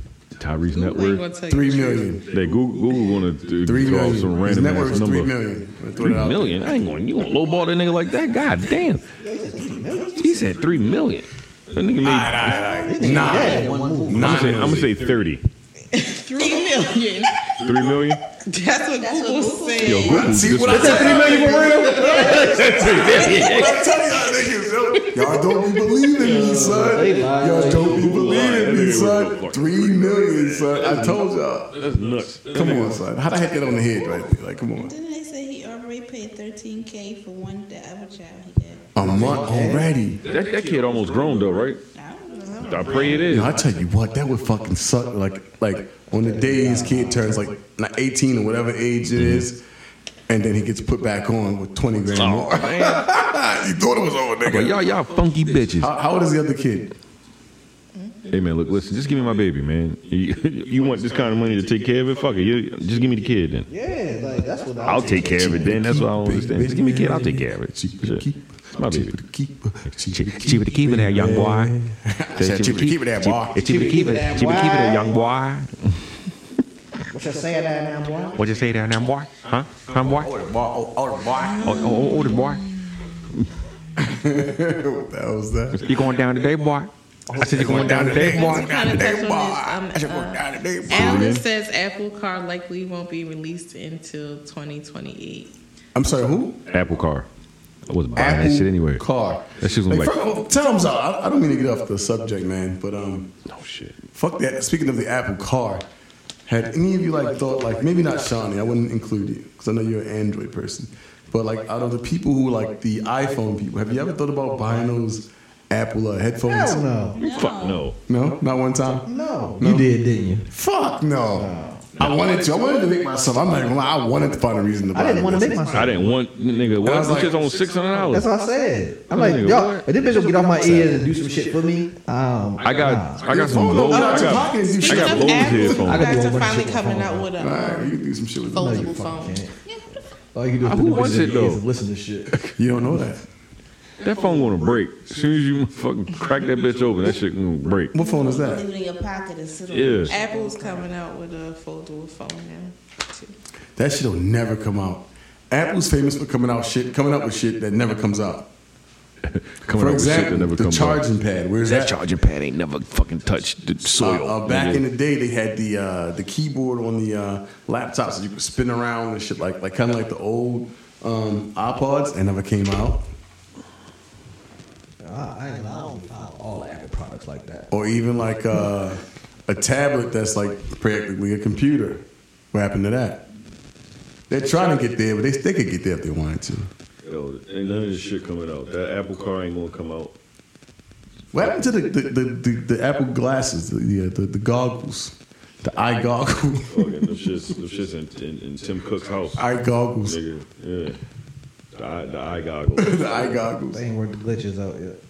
Tyrese Ooh, I ain't Network. gonna tell you. Three million. That Google, Google want to Three throw off million. some His random net worth ass is number. three million. I'm gonna throw Three that out there. million. I ain't going. You want lowball that nigga like that? God damn. He said three million. That nigga made. I'm gonna say, I'm gonna say thirty. Three million. Three million. That's what Google said. Yo, Google See just- what I tell you, What I tell y'all niggas, yo, y'all don't be believing me, son. Y'all don't be believing me, son. Three million, son. I told y'all. That's nuts. Come on, son. How would I hit that on the head right there? Like, come on. Didn't they say he already paid 13k for one the other child he had? A month already. That, that kid almost grown though, right? I don't know. I pray it is. Yo, I tell you what, that would fucking suck. Like, like on the day his kid turns like not 18 or whatever age it is, and then he gets put back on with 20 grand Oh, more. you thought it was over, But nigga. y'all, y'all funky bitches. How, how old is the other kid? Hey man, look, listen, just give me my baby, man. You, you want this kind of money to take care of it? Fuck it, you, just give me the kid then. Yeah, like that's what I I'll take care of it then. That's what I don't understand. Just give me the kid. I'll take care of it. Cheaper to Shit. keep. It's my baby. Cheaper to keep. Cheaper to Cheaper to keep it there, young boy. I said cheaper to keep it there, boy. It's cheaper to keep it. Cheaper to keep it there, young boy. What you say that now, boy? What you say there, now, boy? Huh? Huh, boy? Older boy. Older boy. What the hell was that? You going down today, boy? I said you going down today, boy. Kinda touch on I this, said um, uh, work out today, boy. Analyst says Apple Car likely won't be released until 2028. I'm sorry, who? Apple car. I wasn't buying that shit anyway. Car. That shit was Hey, like, fuck- oh, tell them so. I, I don't mean to get off the subject, man, but um, oh shit. fuck that. Speaking of the Apple car, Had any of you like thought like maybe not Shawnee? I wouldn't include you because I know you're an Android person. But like out of the people who like the iPhone people, have you ever thought about buying those Apple uh, headphones? Hell no. Fuck no. No, not one time. No. No? You did, didn't you? Fuck no. I wanted to. I wanted to make myself. I'm not gonna lie. I wanted to find a reason to buy. I didn't want to this. make myself. I didn't want nigga. I What? was Like, like- just on six hundred That's what dollars. I said. I'm like, Nigga, y'all, if this bitch gonna get off my ears and do some shit for me, um, I got Oh, I got some Phone Bose. don't I out your got pockets. You I shut got up. Speaking Bose of Apple, headphones. I got guys one are more finally shit for coming my out with All right, a you can do some shit with Fold. it. you phone. fucking can't. All you can do is Who put the wants bitch in it, your ears though? and listen to shit. You don't know that. That phone gonna break. As soon as you fucking crack that bitch open, that shit gonna break. What phone is Leave that? it in your pocket and sit on Yeah. it. Apple's coming out with a foldable phone now. too. That shit'll never come out. Apple's famous for coming out shit, coming out with shit that never comes out. Coming For up with shit example, that never the comes out. charging pad. Where's That that? charging pad ain't never fucking touched the soil. Uh, uh, back Mm-hmm. nigga. in the day, they had the uh, the keyboard on the uh, laptops that you could spin around and shit like like kind of like the old um, iPods. That never came out. I, I ain't- I don't follow all Apple products like that. Or even like uh, a tablet that's like practically a computer. What happened to that? They're trying to get there, but they, they could get there if they wanted to. Yo, ain't none of this shit coming out. That Apple car ain't gonna come out. What happened to the the, the, the, the Apple glasses, the, the, the, the goggles, the eye goggles, Fucking them shits, them shits in, in, in Tim Cook's house. eye goggles, the Nigga, yeah. The eye, the eye goggles. eye goggles? They ain't worked the glitches out yet.